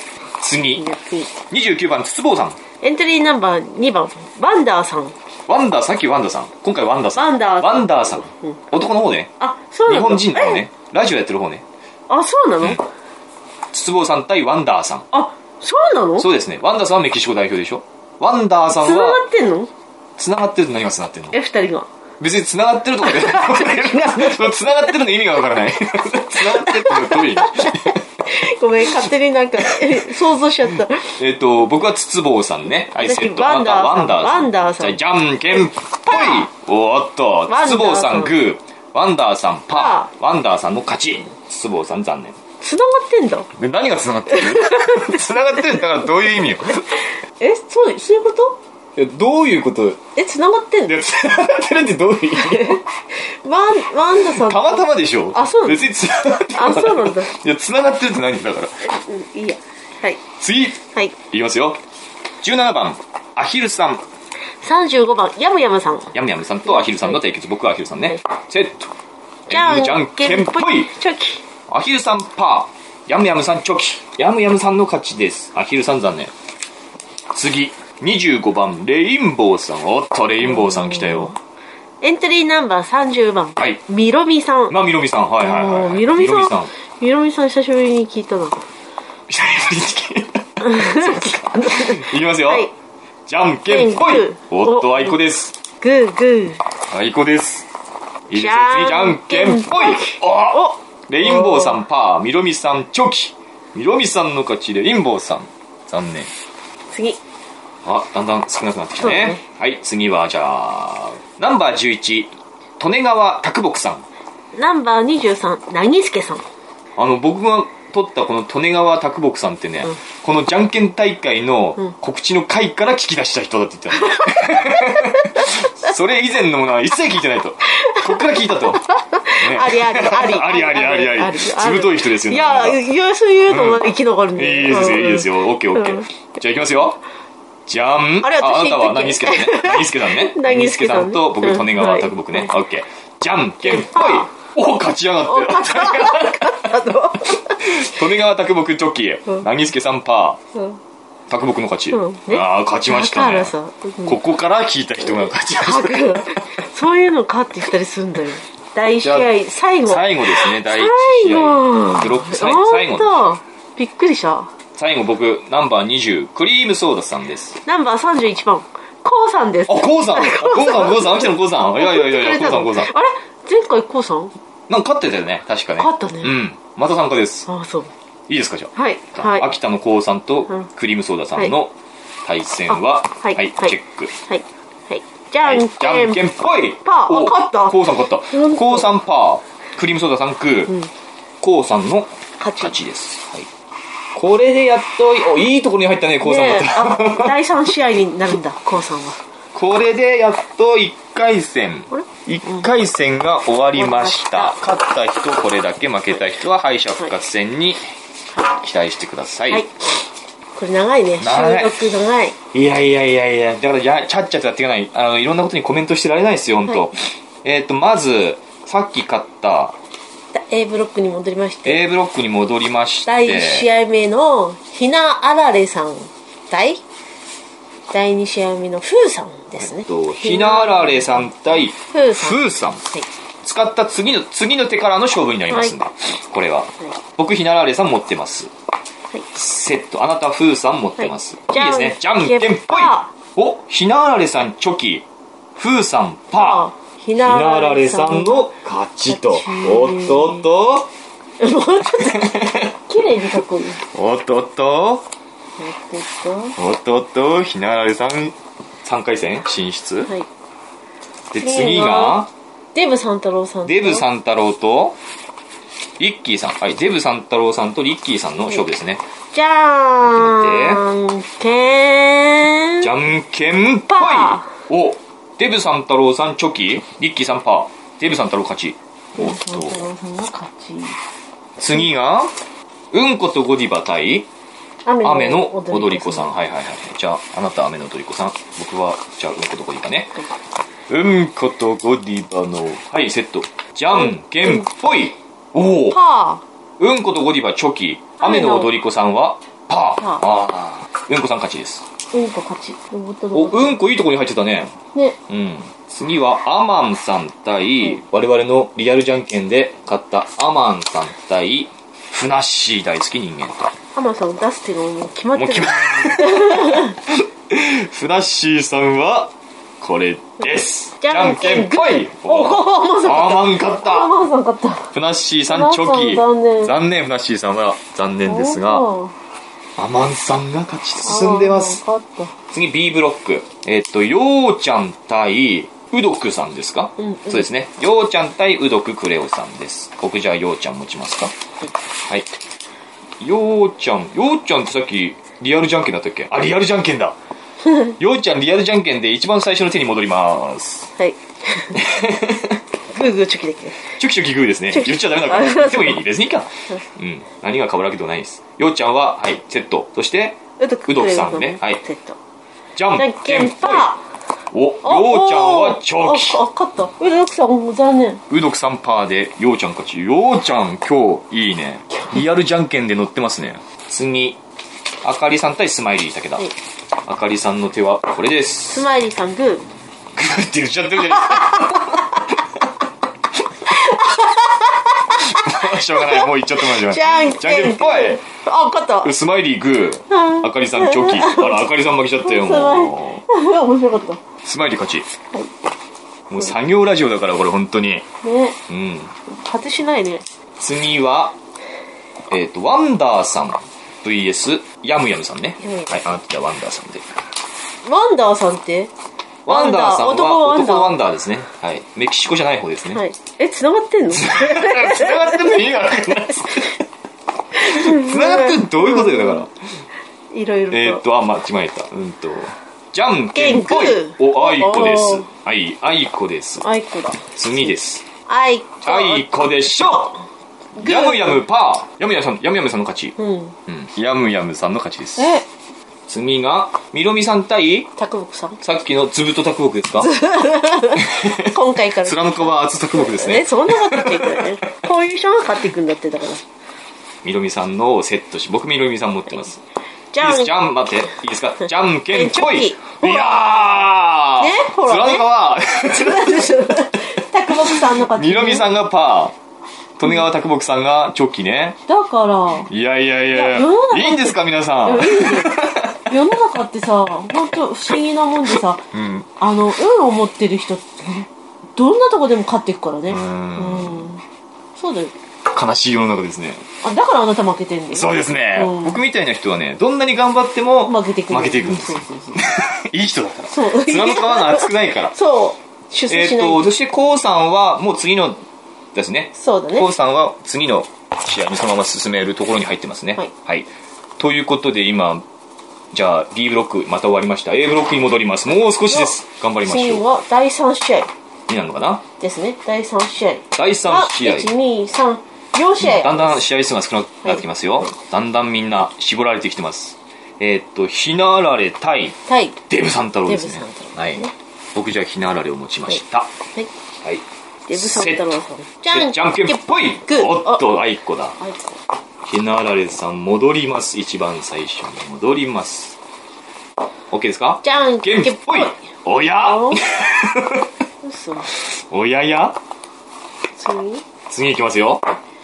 次た次29番筒坊さんエントリーナンバー2番、ワンダーさん。ワンダーさっきワンダーさん今回ワンダーさんワンダーさんワンダーさんうん男の方でねあ、そう日なの本人の方ねラジオやってる方ねえあ、そうなの、ん筒坊さん対ワンダーさんあ、そうなのそうですねワンダーさんはメキシコ代表でしょワンダーさん繋がはってんのつながってると何がつながってるのえ、二人が。別につながってるとかじゃ ないつながってるの意味がわからない つながってるってのはどういう意味ごめん、勝手になん か、え想像しちゃった。えっと僕は筒坊さんねアイスケット私ワンダーさんあなたはワンダーさんじワンダーさんゃあじゃんけんぽいおーっとワンダーさ筒ん坊さんグーワンダーさんパーパワンダーさんの勝ち筒坊さん残念繋がってんだ。で何がつなが ってるつながってるだからどういう意味よえ、そう、そういうこといやどういうことえ、繋がってんいのや、つながってるってどういう意味ワン、ワンダさん。たまたまでしょあそうなの別につながってあ、そうなんだ。いや、つながってるって何だから。うんいいや。はい。次、いはい。きますよ。17番、アヒルさん。 35番、やむやむさん。ヤムヤムさんとアヒルさんの対決。僕はアヒルさんね。セット。じゃんじゃんけけんんぽぽいい。チョキ。アヒルさんパー。ヤムヤムさんチョキ。ヤムヤムさんの勝ちです。アヒルさん残念。次、25番、レインボーさん。おっと、レインボーさん来たよ。エントリーナンバー30番、はいみろみさん。まあ、みろみさん。はいはいはい、もうはい。みろみさんみろみ さん。みろみさん久しぶりに聞いたな。久しぶりに聞いたいきますよ、はいじゃんけんぽいじゃんけんぽいおっとあいこですグーグー。あいこですいいですよ次じじゃゃんんけけんんぽぽいいおおレインボーさんパーみろみさんチョキみろみさんの勝ちレインボーさん残念次。あだんだん少なくなってきたそうねだねはい次はじゃあナンバー11利根川拓木さんナンバー23、なぎすけさん。あの僕が取ったこの利根川拓木さんってね、このじゃんけん大会の告知の回から聞き出した人だって言ってた、 のそれ以前のものは一切聞いてないとこっから聞いたと、ねありありあり ありありありありずぶとい人ですよいねや、いや、そういうのも生き残るんいで。いですよいいですよ。よオッケーオッケー、うんじゃあいきますよじゃんあれあ私なたは言っ何て助さんね何助さんね 何助助ささんねんと僕利根川拓木ね、うんオッケーじゃんけんぽいお勝ち上がってるあの、利根川拓木チョキ、うん何助さんパーうん拓木の勝ち、うんねああ勝ちましたねだからさうんここから聞いた人が勝ちましたそういうの勝ってきたりするんだよ。第一試じ合、最後。最後ですね第一最試合後ブロック最後最後で本す当びっくりした最後僕ナンバー20クリームソーダさんですナンバー31番こうさんです。あ、こうさん。こうさん、こうさん。秋田のこうさん。いやいやいやいや、こうさん、こうさん。あれ前回こうさんなんか勝ってたよね、確かね。勝ったねうん。また参加です。あ、そう。いいですか、じゃあ。はい。はい。秋田のこうさんとうんクリームソーダさんの対戦は、あはいはい、チはいェック。はい。はい。じゃはいんじゃんけけんん。ぽいパーおあ勝ったこうさん勝っ本た。当こうさんパー。クリームソーダさんクー。こうさんの勝ち勝ちです。はい。これでやっと、お、いいところに入ったね、こうさんだっねえた。あ第3試合になるんだ、こうさんは。これでやっと1回戦あれ1回戦が終わりました勝った人これだけ負けた人は敗者復活戦に期待してください、はい。これ長いね。収長い録長い。い、やいやいやいやだからじゃちゃっちゃとやっていかないあのいろんなことにコメントしてられないですよ本当、はいえっ、とまずさっき勝った A ブロックに戻りまして。 A ブロックに戻りまして第1試合目のひなあられさん対第2試合目のふうさんですねえっとひなあられさん対ふうさんふうさんはい使った次の次の手からの勝負になりますんで、はこれは、僕ひなあられさん持ってますはいセットあなたふーさん持ってます、はいい、いですねじじゃゃんんけけんんぽいパおひなあられさんチョキふーさんパーひひななああらられれささんんのの勝ちと勝ちおっとっともうちょっと綺麗に書くやおっとっとっていくとはおっとっとひなあられさん3回戦進出いで次次ががデブ三太郎さんとデブ三太郎とリッキーさんはいデブ三太郎さんとリッキーさんの勝負ですね、じゃんけんじゃんけんぽいパおデブさん太郎さんチョキリッキーさんパーデブさん太郎勝ちおデっブ三太と郎さんの勝ち次がうんことゴディバ対雨の踊り子さんはいはいはいじゃああなた雨の踊り子さん僕はじゃあうんことゴディバねうんことゴディバのはいセットじゃんけんぽいおおパうんことゴディバチョキ雨の踊り子さんはパーパーあーうんこさん勝ちですーうんこ勝ちロボットおのうんこいいとこに入ってたねねうん、次はアマンさん対、我々のリアルじゃんけんで勝ったアマンさん対ふなっしー大好き人間とアマさんを出す手がもう決まってもうる決ま ふなっしーさんはこれですじゃんけんじぽいおおアマさんアマン勝っア たマさん勝ったふなっしーさんチョキアマンさん残念残念ふなっしーさんは残念ですがおーアマンさんが勝ち進んでますあー分かっ次 B ブロックえっ、とようちゃん対うどくさんですか、うんそうですねようちゃん対うどくクレオさんです僕じゃあようちゃん持ちますかはいようちゃんようちゃんってさっきリアルじゃんけんだったっけあリアルじゃんけん だようちゃんリアルじゃんけんで一番最初の手に戻ります たはいグーグーチョキだっけチョキチョキグーですねチョキ言っちゃダメだから言ってもいい別にいい かうん何が変わるわけでもないですようちゃんははいセットそしてうどくうどくさんねはいセットじゃんじゃんけけんんぽパいーおようちゃんはチョキああ勝ったうどくさんも残念うどくさんパーで、ようちゃん勝ち。ようちゃん、今日、いいね。 リアルじゃんけんで乗ってますね。次、あかりさん対スマイリー武田はい。あかりさんの手は、これでスす。マイリーさんグーグーって言っちゃってるじゃないですか。もう しょうがない、もう言っちゃってもらうじゃんじゃんけけんんぽあ勝ったい。スマイリー、グうー。んあかりさん、チョキ。あら、あかりさん負けちゃ ったよ、も面白かっう。スマイリー勝ち。もう作業ラジオだから、これ、本当に。たねうん。果てしないね次は、えっ、と、ワンダーさん VS ヤムヤムさんね。ヤムヤムはい、あなたはワンダーさんで。ワンダーさんってワンダーさんは男男ワンダーワンダーですね。はい。メキシコじゃない方ですね。はいえ繋がってん の繋がってんの意味がわかんない。繋がってんのどういうことよ、だから。いろいろとえっ、と、あ、間違えた。うんと。じゃんけんぽいけんぽいお、あいこですおー。はい、あいこです。あいこだ次です。あいこあいこでしょグーヤムヤムパーヤムヤムさん、ヤムヤムさんの勝ち。うんうん。ヤムヤムさんの勝ちです。え次が、みろみさん対、たくぼくさんさっきのズブと卓木 ですか今回 から貫くは厚卓木ですえね。そんなことっていくよねこういう人が勝っていくんだってだからみろみさんのをセットし、僕みろみさん持ってます。じいいゃでんすじ ゃん、待って、いいです かじゃんけんぽいいえほらやーねほらね貫くは、たくぼくさんの勝 ちみろみさんんがパー、利根川卓木さんがチョキね。だからいやいやいやいや世の中いいんですか、皆さん。世の中ってさ本当不思議なもんでさ、んあの運を持ってる人ってどんなとこでも勝っていくからねんうんそうだよ悲しい世の中ですね。あだからあなた負けてんだよそうですね、うん僕みたいな人はね、どんなに頑張っても負けてくる負けていくんですそうよ。そうそういい人だから。そう砂の皮が厚くないから。 そう出世えっしない、と、そして、コウさんは、もう次の、ですね。そうだねコウさんは、次の試合にそのまま進めるところに入ってますね。はいということで、今、じゃあ、B ブロック、また終わりました。A ブロックに戻ります。もう少しです。頑張りまし次ょう。は第3試合になるのかなですね第3試合第3試合。 1234試合だんだん試合数が少なくなってきますよ。はいだんだんみんな絞られてきてます。えっと、ひなあられ対対デブサンタロウですデねブサン。タロウはい。僕じゃあひなあられを持ちました。ははいい。デブサンタロウさんじゃんじゃんけんぽいグーおっと、あいこだ。はいひなあられさん戻ります。一番最初に戻ります。OK ですかじゃんけけんんぽぽいいおやお嘘おやや次次いきますよ。